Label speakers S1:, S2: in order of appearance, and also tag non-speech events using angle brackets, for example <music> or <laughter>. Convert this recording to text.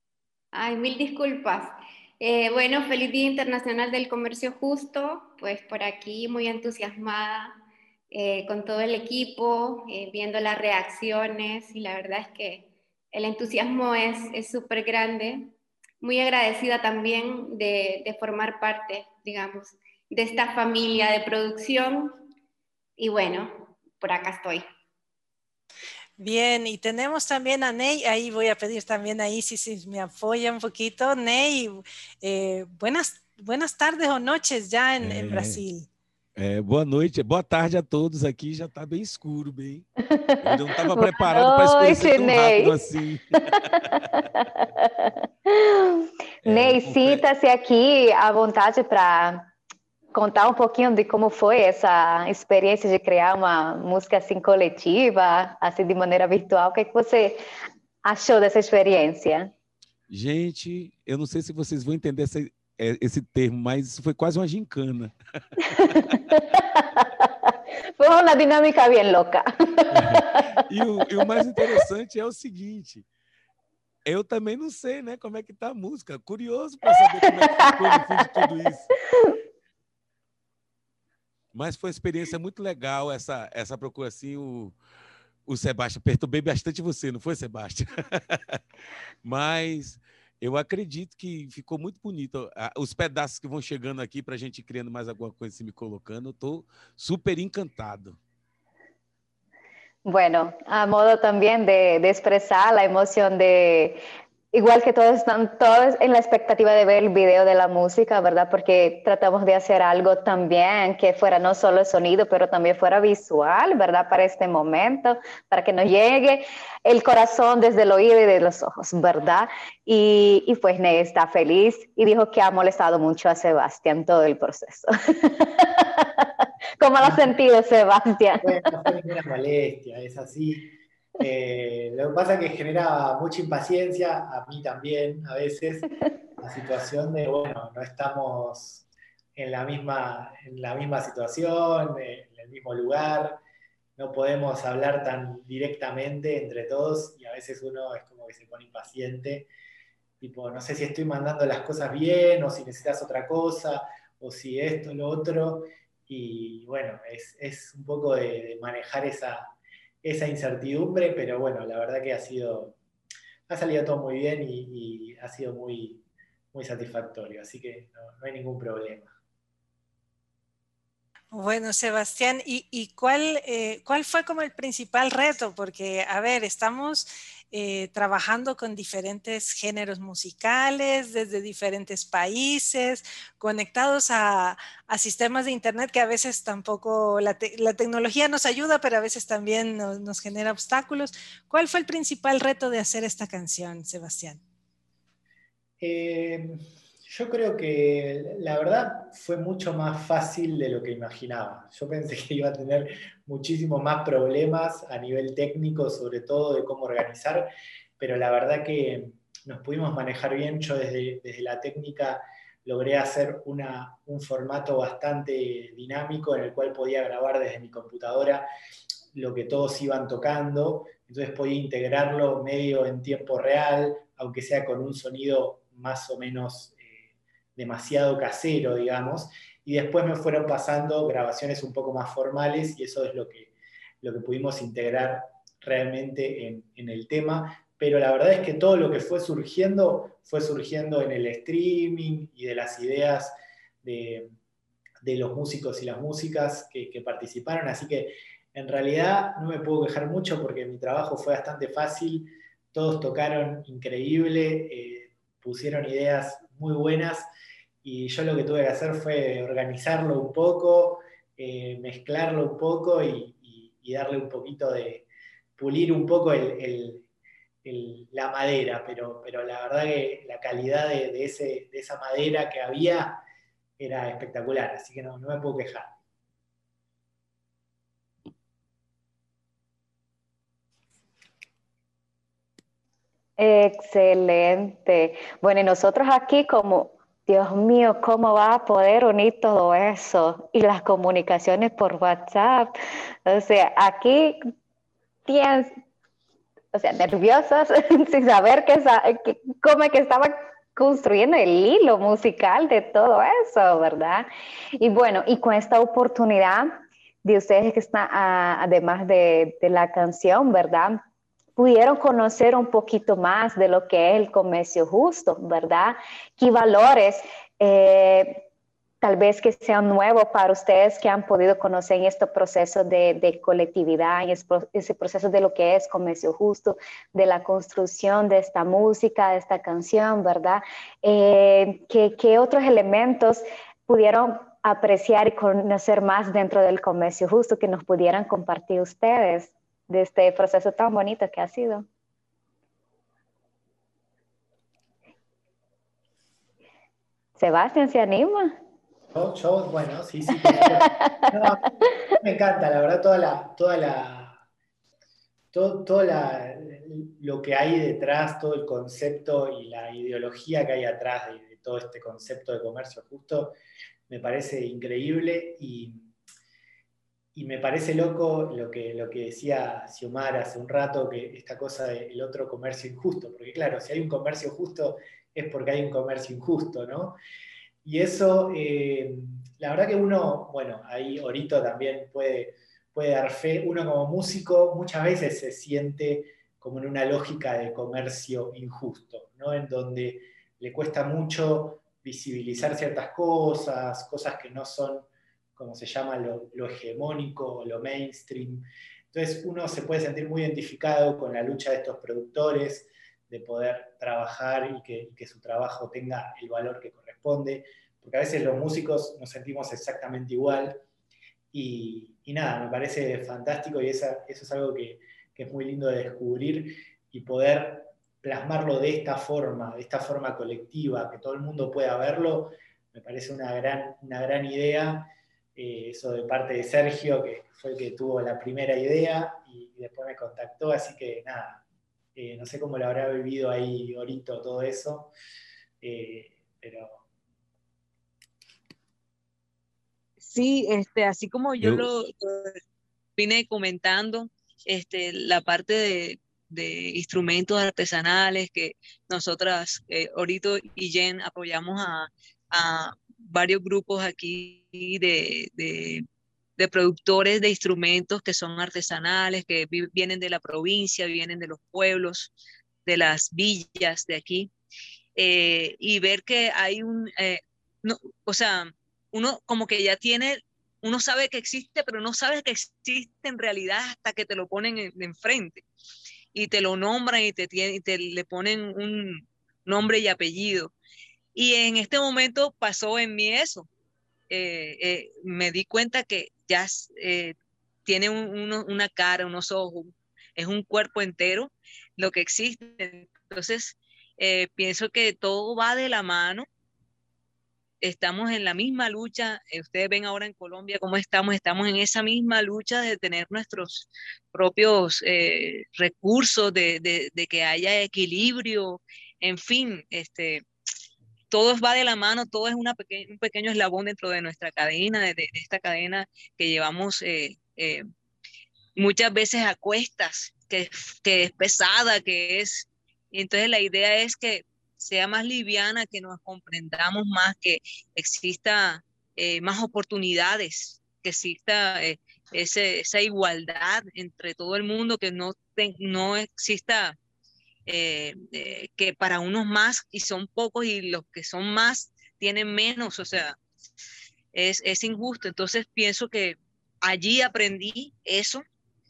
S1: Ay, mil disculpas. Eh, bueno, feliz Día Internacional del Comercio Justo, pues por aquí muy entusiasmada eh, con todo el equipo, eh, viendo las reacciones y la verdad es que el entusiasmo es súper grande. Muy agradecida también de, de formar parte, digamos, de esta familia de producción y bueno, por acá estoy.
S2: Bien, y tenemos también a Ney, ahí voy a pedir también a Isis si me apoya un poquito. Ney, eh, buenas, buenas tardes ou noches já em, é, Brasil.
S3: É, boa noite, boa tarde a todos aqui, já está bem escuro, bem. <laughs> Eu não estava preparado para escurecer tão Ney. rápido assim. <laughs> <laughs>
S4: Ney, é, sinta-se aqui à vontade para contar um pouquinho de como foi essa experiência de criar uma música assim coletiva, assim de maneira virtual. O que, é que você achou dessa experiência?
S3: Gente, eu não sei se vocês vão entender esse, é, esse termo, mas isso foi quase uma gincana. <laughs>
S4: foi uma dinâmica bem louca. <laughs>
S3: e, o, e o mais interessante é o seguinte, eu também não sei, né, como é que tá a música. Curioso para saber como é que ficou no fim de tudo isso. <laughs> Mas foi uma experiência muito legal essa, essa procura assim. O, o Sebastião perturbei bastante você, não foi, Sebastião? <laughs> Mas eu acredito que ficou muito bonito. Os pedaços que vão chegando aqui para a gente criando mais alguma coisa, se me colocando, eu estou super encantado.
S4: Bueno, a modo también de, de, expresar la emoción de Igual que todos están todos en la expectativa de ver el video de la música, ¿verdad? Porque tratamos de hacer algo también que fuera no solo el sonido, pero también fuera visual, ¿verdad? Para este momento, para que nos llegue el corazón desde el oído y de los ojos, ¿verdad? Y, y pues Ne está feliz y dijo que ha molestado mucho a Sebastián todo el proceso. <laughs> ¿Cómo lo ha sentido Sebastián?
S5: Bueno, no fue ninguna molestia, es así eh, lo que pasa es que genera mucha impaciencia, a mí también a veces, la situación de, bueno, no estamos en la misma, en la misma situación, en el mismo lugar, no podemos hablar tan directamente entre todos y a veces uno es como que se pone impaciente, tipo, no sé si estoy mandando las cosas bien o si necesitas otra cosa o si esto, lo otro, y bueno, es, es un poco de manejar esa esa incertidumbre, pero bueno, la verdad que ha sido, ha salido todo muy bien y, ha sido muy, muy satisfactorio, así que no, hay ningún problema.
S2: Bueno, Sebastián, ¿y, cuál, eh, cuál fue como el principal reto? Porque, a ver, estamos eh, trabajando con diferentes géneros musicales desde diferentes países, conectados a, sistemas de Internet que a veces tampoco la, tecnología nos ayuda, pero a veces también nos, genera obstáculos. ¿Cuál fue el principal reto de hacer esta canción, Sebastián?
S5: Eh, yo creo que la verdad fue mucho más fácil de lo que imaginaba. Yo pensé que iba a tener muchísimo más problemas a nivel técnico, sobre todo de cómo organizar, pero la verdad que nos pudimos manejar bien. Yo desde, la técnica logré hacer una, un formato bastante dinámico en el cual podía grabar desde mi computadora lo que todos iban tocando, entonces podía integrarlo medio en tiempo real, aunque sea con un sonido más o menos demasiado casero, digamos, y después me fueron pasando grabaciones un poco más formales y eso es lo que, lo que pudimos integrar realmente en, el tema. Pero la verdad es que todo lo que fue surgiendo fue surgiendo en el streaming y de las ideas de, de los músicos y las músicas que, que, participaron. Así que en realidad no me puedo quejar mucho porque mi trabajo fue bastante fácil. Todos tocaron increíble, eh, pusieron ideas muy buenas y yo lo que tuve que hacer fue organizarlo un poco, eh, mezclarlo un poco y, darle un poquito de, pulir un poco la madera, pero, pero la verdad que la calidad de, esa madera que había era espectacular, así que no, no me puedo quejar.
S4: Excelente. Bueno, y nosotros aquí como, Dios mío, ¿cómo va a poder unir todo eso? Y las comunicaciones por WhatsApp. O sea, aquí tienes, o sea, nerviosas <laughs> sin saber qué, cómo es que estaban construyendo el hilo musical de todo eso, ¿verdad? Y bueno, y con esta oportunidad de ustedes que están, ah, además de, de la canción, ¿verdad? Pudieron conocer un poquito más de lo que es el comercio justo, ¿verdad? ¿Qué valores eh, tal vez que sean nuevos para ustedes que han podido conocer en este proceso de, colectividad, en ese proceso de lo que es comercio justo, de la construcción de esta música, de esta canción, ¿verdad? Eh, ¿qué, otros elementos pudieron apreciar y conocer más dentro del comercio justo que nos pudieran compartir ustedes? De este proceso tan bonito que ha sido. Sebastián, ¿se anima?
S5: Yo, bueno, sí, sí. <laughs> me encanta, la verdad, toda la, toda la, todo, lo que hay detrás, todo el concepto y la ideología que hay atrás de, de todo este concepto de comercio justo, me parece increíble y y me parece loco lo que, lo que decía Xiomara hace un rato, que esta cosa del otro comercio injusto, porque claro, si hay un comercio justo es porque hay un comercio injusto, ¿no? Y eso, eh, la verdad que uno, bueno, ahí Orito también puede, puede dar fe, uno como músico muchas veces se siente como en una lógica de comercio injusto, ¿no? En donde le cuesta mucho visibilizar ciertas cosas, cosas que no son como se llama lo, hegemónico, lo mainstream. Entonces uno se puede sentir muy identificado con la lucha de estos productores, de poder trabajar y que, su trabajo tenga el valor que corresponde, porque a veces los músicos nos sentimos exactamente igual. Y, nada, me parece fantástico y eso es algo que, que es muy lindo de descubrir y poder plasmarlo de esta forma, de esta forma colectiva, que todo el mundo pueda verlo, me parece una gran, una gran idea eh, eso de parte de Sergio, que fue el que tuvo la primera idea y, después me contactó, así que nada, eh, no sé cómo lo habrá vivido ahí ahorita todo eso, eh, pero...
S6: Sí, este, así como yo, lo, vine comentando, este, la parte de, instrumentos artesanales que nosotras, Orito y Jen, apoyamos a varios grupos aquí de, de, productores de instrumentos que son artesanales, que vienen de la provincia, vienen de los pueblos, de las villas de aquí, eh, y ver que hay un, eh, no, o sea, uno como que ya tiene, uno sabe que existe, pero no sabe que existe en realidad hasta que te lo ponen enfrente y te lo nombran y te, y te le ponen un nombre y apellido. Y en este momento pasó en mí eso. Eh, eh, me di cuenta que ya eh, tiene una cara, unos ojos, es un cuerpo entero lo que existe. Entonces, pienso que todo va de la mano. Estamos en la misma lucha. ustedes ven ahora en Colombia cómo estamos. Estamos en esa misma lucha de tener nuestros propios recursos, de, que haya equilibrio. En fin, este, todo va de la mano, todo es una un pequeño eslabón dentro de nuestra cadena, de, esta cadena que llevamos eh, eh, muchas veces a cuestas, que, es pesada, que es... Entonces la idea es que sea más liviana, que nos comprendamos más, que exista eh, más oportunidades, que exista esa igualdad entre todo el mundo, que no, no exista eh, que para unos más y son pocos y los que son más tienen menos, o sea, es, es injusto. Entonces pienso que allí aprendí eso,